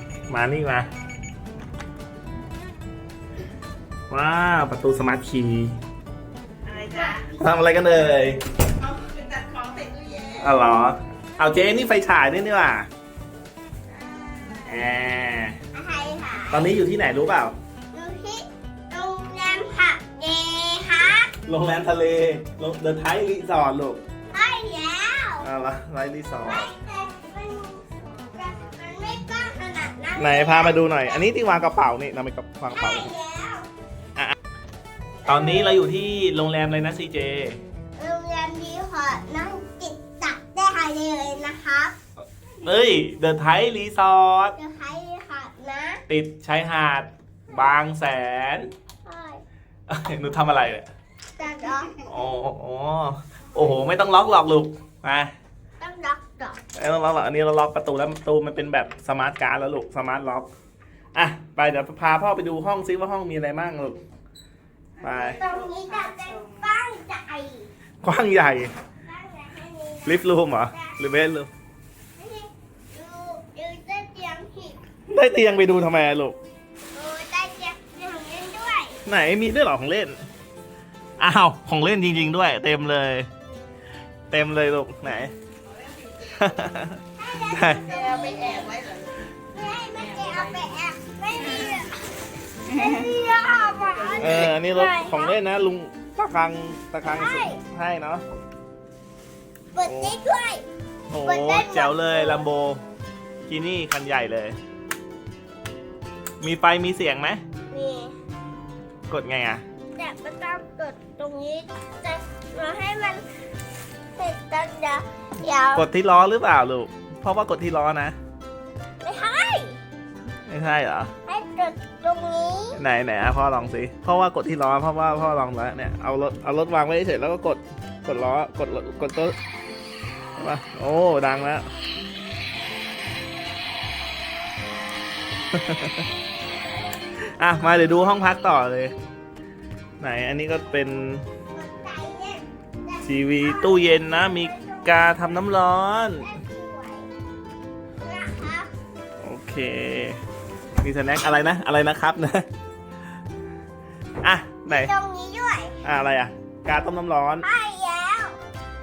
มานี่มา ว้าว ประตูสมาร์ทคีย์อะไรจ๊ะทำอะไรกันเลยเอาเป็นจัดของใส่ตู้เย็นอ๋อเหรอ เอาเจ๊นี่ไฟฉายด้วยนี่หว่าแหมอะไรค่ะตอนนี้อยู่ที่ไหนรู้เปล่าดูที่โรงแรมผักเดค่ะโรงแรมทะเลเดินไทยรีสอร์ทลูกใช่แล้วเอาละไรรีสอร์ไม่ทแต่ ไหนพามาดูหน่อย อันนี้ที่วางกระเป๋านี่เราไปกับวางกระใช่เป๋าแล้วตอนนี้เราอยู่ที่โรงแรมเลยนะซีเจ โรงแรมดีค่ะนั่งติดตักได้ค่ะเลยนะครับเอ้ย เดินไทยรีสอร์ท จะใช้ค่ะนะติดชายหาด บางแสนใช่เอ้ยหนูทำอะไรเนี่ยจะด็อกอ๋ออ๋อ โอ้โห ไม่ต้องล็อกหรอกลูก มาต้องด็อ กด็อกไม่ต้องล็อกหรอกอันนี้เราล็อกประตูแล้วประตูมันเป็นแบบสมาร์ทการ์ดแล้วลูกสมาร์ทล็อกอะไปเดี๋ยวพาพ่อไปดูห้องซิว่าห้องมีอะไรบ้างลูกไปตรงนี้จะเป็นบ้านใจกว้างใหญ่บ้านใหญ่แค่นี้นะลิฟต์รูมเหรอหรือเบดรูมนี่ดูดูใต้เตียงผิดได้เตียงไปดูทำไมอะลูก ดูใต้เตียงมีของเล่นด้วยไหนมีด้วยเหรอของเล่น อ้าว ของเล่นจริง ๆ ด้วย เต็มเลย เต็มเลยลูกไหน ไหนแกเอาไปแอบไว้เหรอไม่ไม่ได้เอาไปแอบไม่มีไม่มีเอามาเอออันนี้รถของเล่นนะลุงตะคังตะคังสุดให้เนาะเปิดได้ด้วยโอ้เปิดได้หมดแจ๋วเลยลัมโบกินี่คันใหญ่เลย มีไฟมีเสียงไหมนี่กดไงอะแต่มันต้องกดตรงนี้จะเราให้มันเสร็จตอนเดียว เดี๋ยวกดที่ล้อหรือเปล่าลูกเพราะว่ากดที่ล้อนะไม่ให้ไม่ใช่เหรอให้กดตรงนี้ไหนไหนอะพ่อลองสิเพราะว่ากดที่ล้อเพราะว่าพ่อลองแล้วเนี่ยเอารถเอารถวางไว้เฉยๆแล้วก็กดกดล้อกดกดตัวมาโอ้ดังแล้วอะมาเดี๋ยวดูห้องพักต่อเลย ไหนอันนี้ก็เป็นกดใจเนี่ยแต่ทีวีตู้เย็นนะมี กาทำน้ำร้อนนะครับโอเค มีสแน็คอะไรนะ อะไรนะครับนะ อะ ไหน ตรงนี้ด้วยอะอะไรอะ กาต้มน้ำร้อนใช่แล้ว